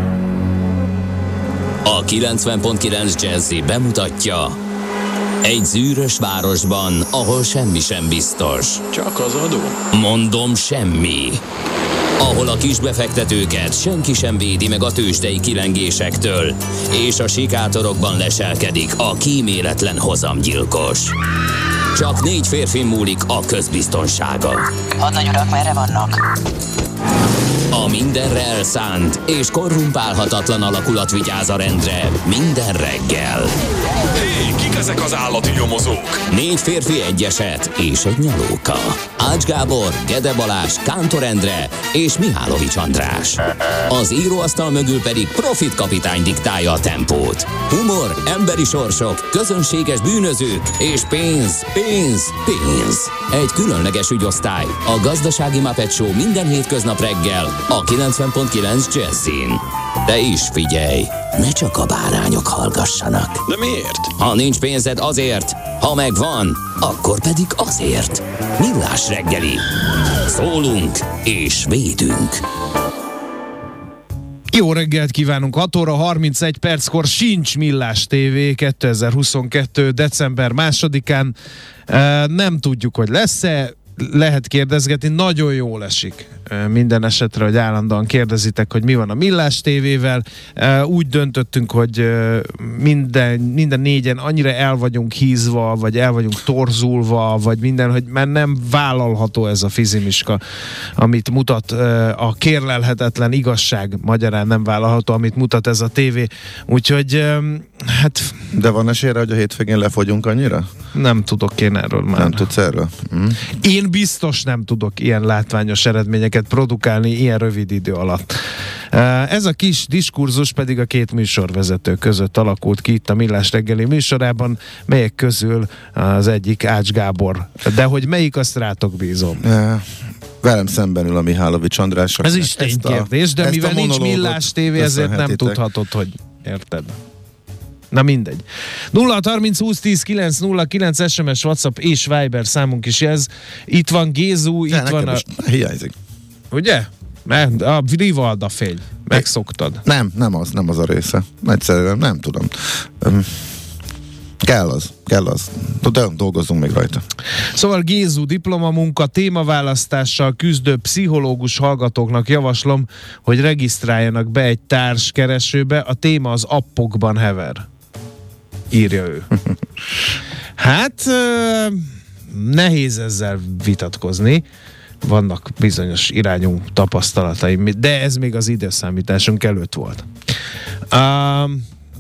A 90.9 Jazzy bemutatja Egy zűrös városban, ahol semmi sem biztos. Csak az adó? Mondom semmi. Ahol a kisbefektetőket senki sem védi meg a tőzsdei kilengésektől, és a sikátorokban leselkedik a kíméletlen hozamgyilkos. Csak négy férfi múlik a közbiztonsága. Hadnagy urak, merre vannak? A mindenre elszánt és korrumpálhatatlan alakulat vigyáz a rendre minden reggel. Hé, kik ezek az állati nyomozók? Négy férfi egyeset és egy nyalóka. Ács Gábor, Gede Balázs, Kántor Endre és Mihálovics András. Az íróasztal mögül pedig Profit kapitány diktálja a tempót. Humor, emberi sorsok, közönséges bűnözők és pénz, pénz, pénz. Egy különleges ügyosztály. A Gazdasági Muppet Show minden hétköznap reggel a 90.9 Jazzin. De is figyelj, ne csak a bárányok hallgassanak. De miért? Ha nincs pénzed azért, ha megvan, akkor pedig azért. Millás reggeli. Szólunk és védünk. Jó reggelt kívánunk! 6 óra 31 perckor sincs Millás TV 2022. december másodikán. Nem tudjuk, hogy lesz-e, lehet kérdezgetni, nagyon jól esik minden esetre, hogy állandóan kérdezitek, hogy mi van a Millás TV-vel. E, Úgy döntöttünk, hogy minden, minden négyen annyira el vagyunk hízva, vagy el vagyunk torzulva, vagy minden, hogy már nem vállalható ez a fizimiska, amit mutat a kérlelhetetlen igazság magyarán nem vállalható, amit mutat ez a tévé. Úgyhogy hát De van esélyre, hogy a hétvégén lefogyunk annyira? nem tudok én erről már. Nem tudsz erről? Hm? Én biztos nem tudok ilyen látványos eredményeket produkálni ilyen rövid idő alatt. Ez a kis diskurzus pedig a két műsorvezető között alakult ki itt a Millás reggeli műsorában, melyek közül az egyik Ács Gábor. De hogy melyik, azt rátok bízom. Velem szemben ül a Mihálovics András. Ez is ténykérdés, de mivel nincs Millás tévé, ezért nem tudhatod, hogy érted. Na mindegy. 0 30 20 10 9 0 9 SMS, WhatsApp és Viber számunk is ez. Itt van Gézu, De itt van a... hiányzik. Ugye? Mert a Rivalda fény. Megszoktad. Nem, nem az, nem az a része. Egyszerűen nem tudom. Öm, kell az, kell az. De dolgozzunk még rajta. Szóval Gézu diplomamunka témaválasztással küzdő pszichológus hallgatóknak javaslom, hogy regisztráljanak be egy társkeresőbe. A téma az appokban hever. Írja ő. Hát nehéz ezzel vitatkozni. Vannak bizonyos irányú tapasztalataim, de ez még az időszámításunk előtt volt. Um,